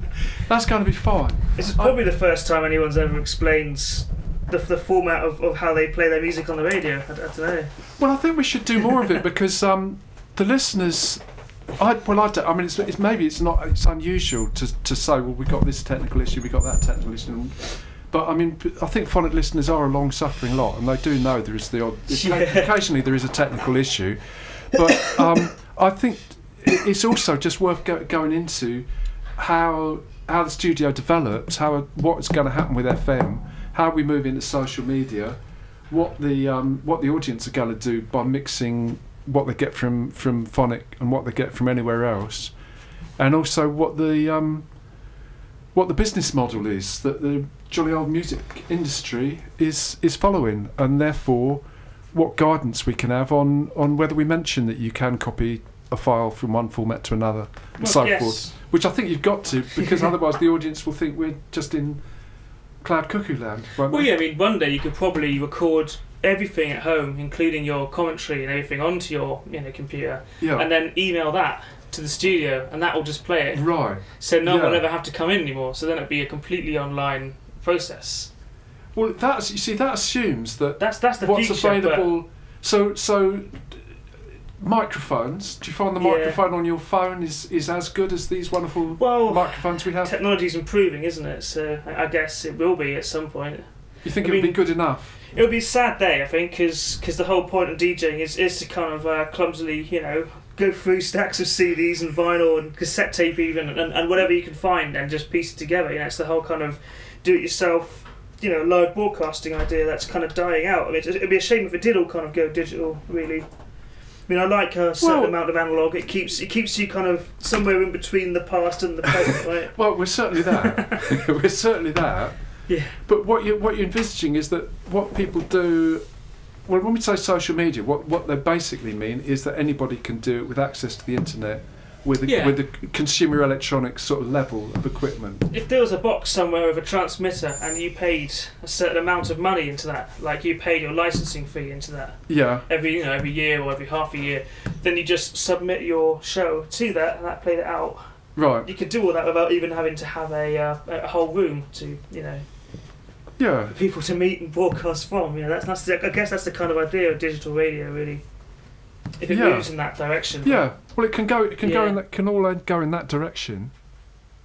That's going to be fine. This is probably the first time anyone's ever explained the, the format of, of how they play their music on the radio. I, I don't know. Well, I think we should do more of it because um, the listeners. I, well, I, don't, I mean, it's, it's maybe it's not it's unusual to, to say, well, we got this technical issue, we got that technical issue, but I mean, I think phonic listeners are a long-suffering lot, and they do know there is the odd. Yeah. Occasionally, there is a technical issue, but um, I think it's also just worth go, going into how how the studio develops, how what's going to happen with FM, how we move into social media, what the um, what the audience are going to do by mixing what they get from from phonic and what they get from anywhere else, and also what the um, what the business model is that the jolly old music industry is is following, and therefore what guidance we can have on on whether we mention that you can copy a file from one format to another and so yes. forth. Which I think you've got to because otherwise the audience will think we're just in cloud cuckoo land. Well, they? yeah, I mean, one day you could probably record everything at home, including your commentary and everything, onto your you know computer, yeah. and then email that to the studio, and that will just play it. right. So no one Yeah. will ever have to come in anymore. So then it'd be a completely online process. Well, that's you see that assumes that That's that's the what's future. but- available. So so microphones. Do you find the Yeah. microphone on your phone is is as good as these wonderful Well, microphones we have? technology's improving, isn't it? So I guess it will be at some point. You think it would be good enough? It would be a sad day, I think, because the whole point of DJing is, is to kind of uh, clumsily, you know, go through stacks of CDs and vinyl and cassette tape even and, and whatever you can find and just piece it together. You know, it's the whole kind of do-it-yourself, you know, live broadcasting idea that's kind of dying out. I mean, it'd it'd be a shame if it did all kind of go digital, really. I mean, I like a certain Well- amount of analog. It keeps it keeps you kind of somewhere in between the past and the present, right? Well, we're certainly that. we're certainly that. Yeah. But what you what you're envisaging is that what people do. Well, when we say social media, what what they basically mean is that anybody can do it with access to the internet, with a, Yeah. with the consumer electronics sort of level of equipment. If there was a box somewhere with a transmitter and you paid a certain amount of money into that, like you paid your licensing fee into that Yeah. every you know every year or every half a year, then you just submit your show to that and that played it out. Right. You could do all that without even having to have a uh, a whole room to you know Yeah. for people to meet and broadcast from. You know that's that's the, I guess that's the kind of idea of digital radio really. If it Yeah. moves in that direction, Yeah. Well, it can go. It can go in that. Can all go in that direction.